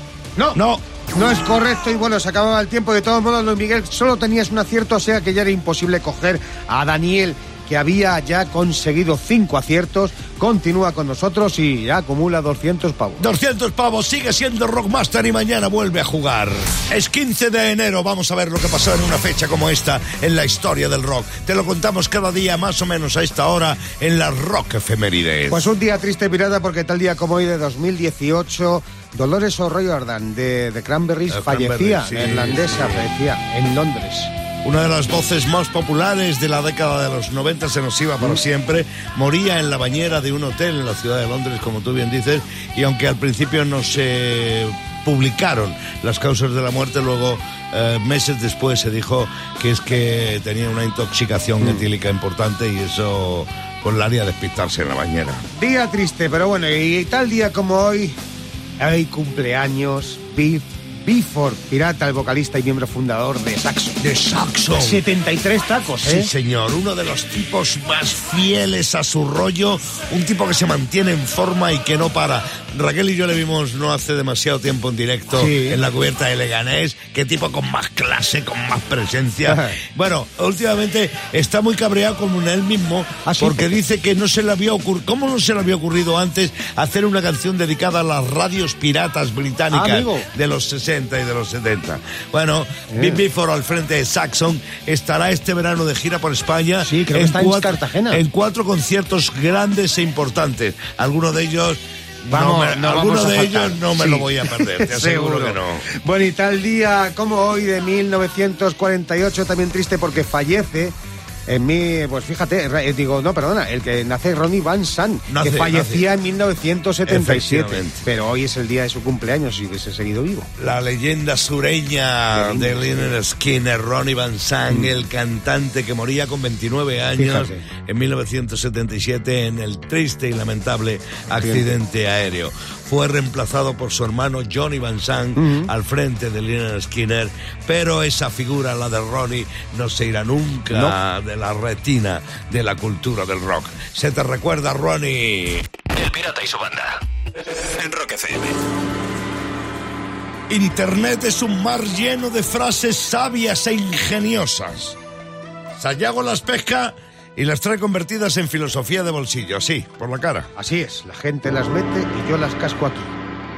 No. No. No es correcto y bueno, se acababa el tiempo. De todos modos, Luis Miguel, solo tenías un acierto, o sea que ya era imposible coger a Daniel, que había ya conseguido cinco aciertos. Continúa con nosotros y ya acumula 200 pavos. 200 pavos, sigue siendo Rockmaster y mañana vuelve a jugar. Es 15 de enero, vamos a ver lo que pasó en una fecha como esta en la historia del rock. Te lo contamos cada día más o menos a esta hora en las Rock Efemérides. Pues un día triste, pirata, porque tal día como hoy de 2018, Dolores O'Riordan de, de Cranberries fallecía, Cranberries, sí. neerlandesa, fallecía en Londres. Una de las voces más populares de la década de los 90 se nos iba para siempre. Moría en la bañera de un hotel en la ciudad de Londres, como tú bien dices, y aunque al principio no se publicaron las causas de la muerte, luego eh, meses después se dijo que es que tenía una intoxicación etílica importante y eso pues la haría despistarse en la bañera. Día triste, pero bueno, y tal día como hoy, hay cumpleaños, Biff, Bifford, pirata, el vocalista y miembro fundador de Saxo. De Saxo. 73 tacos, ¿eh? Sí, señor, uno de los tipos más fieles a su rollo, un tipo que se mantiene en forma y que no para. Raquel y yo le vimos no hace demasiado tiempo en directo Sí. en la cubierta de Leganés, qué tipo con más clase, con más presencia. Bueno, últimamente está muy cabreado con él mismo ¿Ah, sí? porque dice que no se le había ocurrido, ¿cómo no se le había ocurrido antes hacer una canción dedicada a las radios piratas británicas Ah, amigo. de los 60 y de los 70? Bueno, Big Bifford al frente de Saxon estará este verano de gira por España. Sí, creo que está en Cartagena. En cuatro conciertos grandes e importantes. Algunos de ellos. Vamos, no me, no algunos vamos a de faltar. ellos no me Sí. lo voy a perder, te aseguro que no. Bueno, y tal día como hoy de 1948, también triste porque fallece En mí, pues fíjate, eh, digo, no, perdona, el que nace Ronnie Van Sant, Nace, que fallecía en 1977. Efectivamente. Pero hoy es el día de su cumpleaños y hubiese seguido vivo. La leyenda sureña de Lynyrd Skinner, Ronnie Van Sant, el cantante que moría con 29 años Fíjate. en 1977 en el triste y lamentable accidente aéreo. Fue reemplazado por su hermano Johnny Van Sant al frente de Lynyrd Skinner, pero esa figura, la de Ronnie, no se irá nunca de la retina de la cultura del rock. Se te recuerda, Ronnie. El pirata y su banda. En Rock FM. Internet es un mar lleno de frases sabias e ingeniosas. Sayago las pesca y las trae convertidas en filosofía de bolsillo, así, por la cara. Así es, la gente las mete y yo las casco aquí.